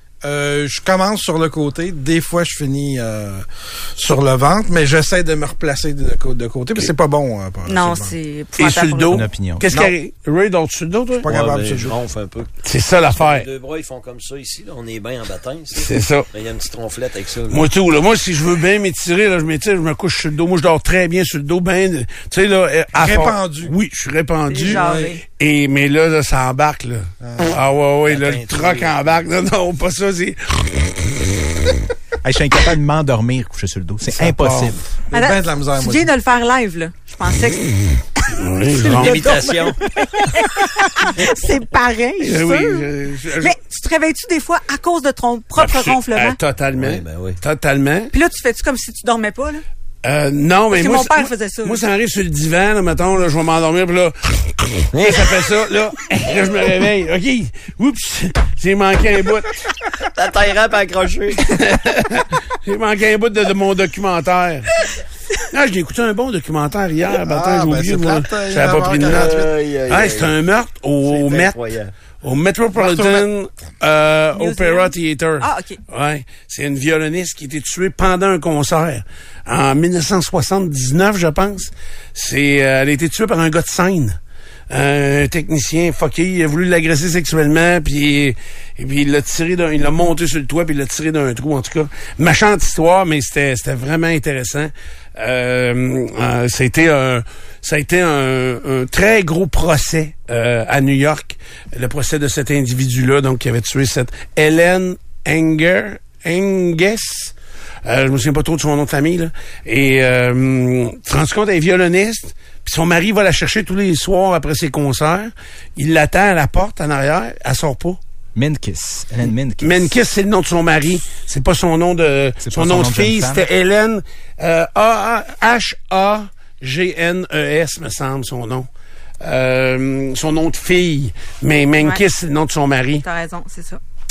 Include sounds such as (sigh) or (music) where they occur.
Euh, je commence sur le côté. Des fois, je finis euh, sur le ventre, mais j'essaie de me replacer de, co- de côté, mais c'est pas bon. euh, pour- Non, bon. c'est Et sur le dos. Qu'est-ce Non. qu'il arrive? Ray, dans le dos, toi? pas Ouais, capable ben, de se je jouer. ronfle un peu. C'est ça, l'affaire. Les deux bras, ils font comme ça ici. Là. On est bien en bâton. ici. C'est ça. Ben, Il y a une petite ronflette avec ça. là. Moi, tout, là, moi, si je veux bien m'étirer, là, je m'étire, je me couche sur le dos. Moi, je dors très bien sur le dos, ben, tu sais, là, euh, à fond. Répandu. Oui, je suis C'est répandu. genré. Et, mais là, là, ça embarque, là. Ah, ouais, ouais, là, le peinture. troc embarque. Non, non, pas ça, c'est... Hey, je suis incapable de m'endormir couché sur le dos. C'est impossible. J'ai bien de la misère, tu moi. viens de le faire live, là. Je pensais que (laughs) Oui, je rentre. Imitation. c'est pareil, je suis Eh oui, sûre. je- je- Mais tu te réveilles-tu des fois à cause de ton propre Absolu- ronflement? Euh, totalement. Oui, ben oui. Totalement. Puis là, tu fais-tu comme si tu dormais pas, là? Euh, non, mais que moi, mon ça- père moi- faisait ça, Moi, oui. ça m'arrive sur le divan, là, mettons, là, je vais m'endormir, puis là, là, ça fait ça, là, (laughs) là, je me réveille. OK, oups, j'ai manqué un bout. La taille rap accrochée. J'ai manqué un bout de, de mon documentaire. Ah, j'ai écouté un bon documentaire hier, matin, Ah, j'ai ben, oublié, c'est moi. plate, hein, Ça a pas pris de note. 48. Aïe, aïe, Ah, aïe. c'est un meurtre au, au C'est Met, incroyable. au Metropolitan euh, Opera Theater. Ah, OK. Ouais, c'est une violoniste qui a été tuée pendant un concert en 1979, je pense. C'est, euh, elle a été tuée par un gars de scène. Un technicien fucké, il a voulu l'agresser sexuellement, puis, et puis il l'a tiré d'un, il l'a monté sur le toit, puis il l'a tiré d'un trou, en tout cas. Machante histoire, mais c'était, c'était vraiment intéressant. Euh, euh, c'était un, ça a été un, un très gros procès euh, à New York, le procès de cet individu-là, donc qui avait tué cette Hélène Enger, Enges. Euh, je me souviens pas trop de son nom de famille. Là. Et euh, hum, tu te rends compte, elle est violoniste. Puis son mari va la chercher tous les soirs après ses concerts. Il l'attend à la porte en arrière. Elle sort pas. Menkis. Hélène Menkis. Menkes, c'est le nom de son mari. C'est pas son nom de C'est son pas son nom de nom de fille. jeune C'était Hélène euh, A H A G N E S me semble son nom. Euh, son nom de fille. Mais Menkes, Ouais. c'est le nom de son mari. T'as raison, c'est ça.